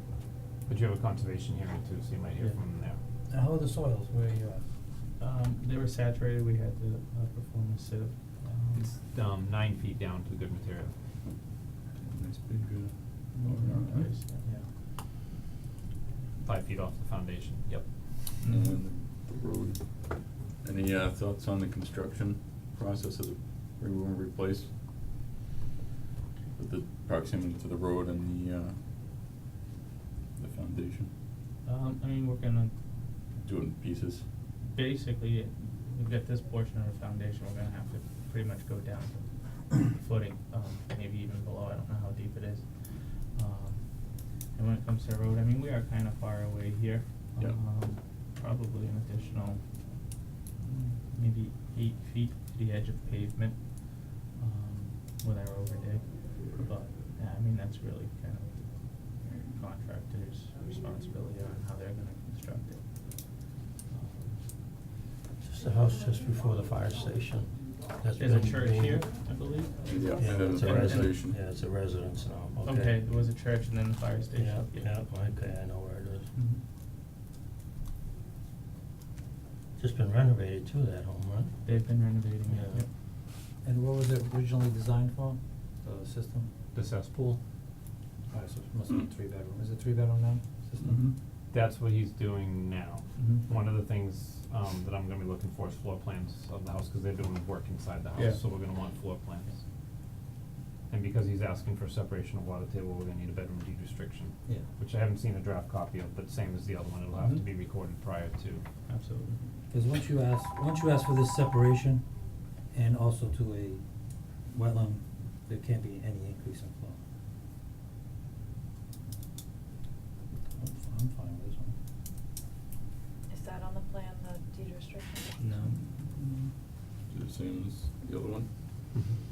But you have a conservation hearing too, so you might hear Yeah. from them there. Now, how are the soils where you are? Um, they were saturated, we had to, uh, perform a sieve, um. It's, um, nine feet down to good material. Nice big, uh, over overhang, huh? place, Yeah. Five feet off the foundation. Yep. And the road. Any, uh, thoughts on the construction process of the, where we wanna replace? With the proximity to the road and the, uh, the foundation, Um, I mean, we're gonna, do it in pieces. basically, we've got this portion of the foundation, we're gonna have to pretty much go down to footing, um, maybe even below, I don't know how deep it is. Um, and when it comes to the road, I mean, we are kinda far away here. Yep. Um, probably an additional, mm, maybe eight feet to the edge of pavement, um, with our overday. But, yeah, I mean, that's really kind of contractor's responsibility on how they're gonna construct it. Um, Just the house just before the fire station. That's Um, There's a been church being- here, I believe. Yeah, Yeah, the it's a fire residence, station. yeah, it's a residence now, okay. Okay, there was a church and then the fire station. Yeah, yeah, okay, I know where it is. Mhm. Just been renovated too, that home, right? They've been renovating it, Yeah. yep. And what was it originally designed for, the system? The cesspool, Alright, so it must be three bedroom, is it three bedroom now, Mm-hmm. system? that's what he's doing now. Mhm. One of the things, um, that I'm gonna be looking for is floor plans of the house, cause they're doing work inside the Yeah. house, so we're gonna want floor plans. And because he's asking for separation of water table, we're gonna need a bedroom deed restriction. Yeah. Which I haven't seen a draft copy of, but same as the other one, it'll have to Mhm. be recorded prior to. Absolutely. Cause once you ask, once you ask for this separation and also to a wetland, there can't be any increase in flow. I'm f- I'm fine with this one. Is that on the plan, the deed restriction? No. Do the same as the other one?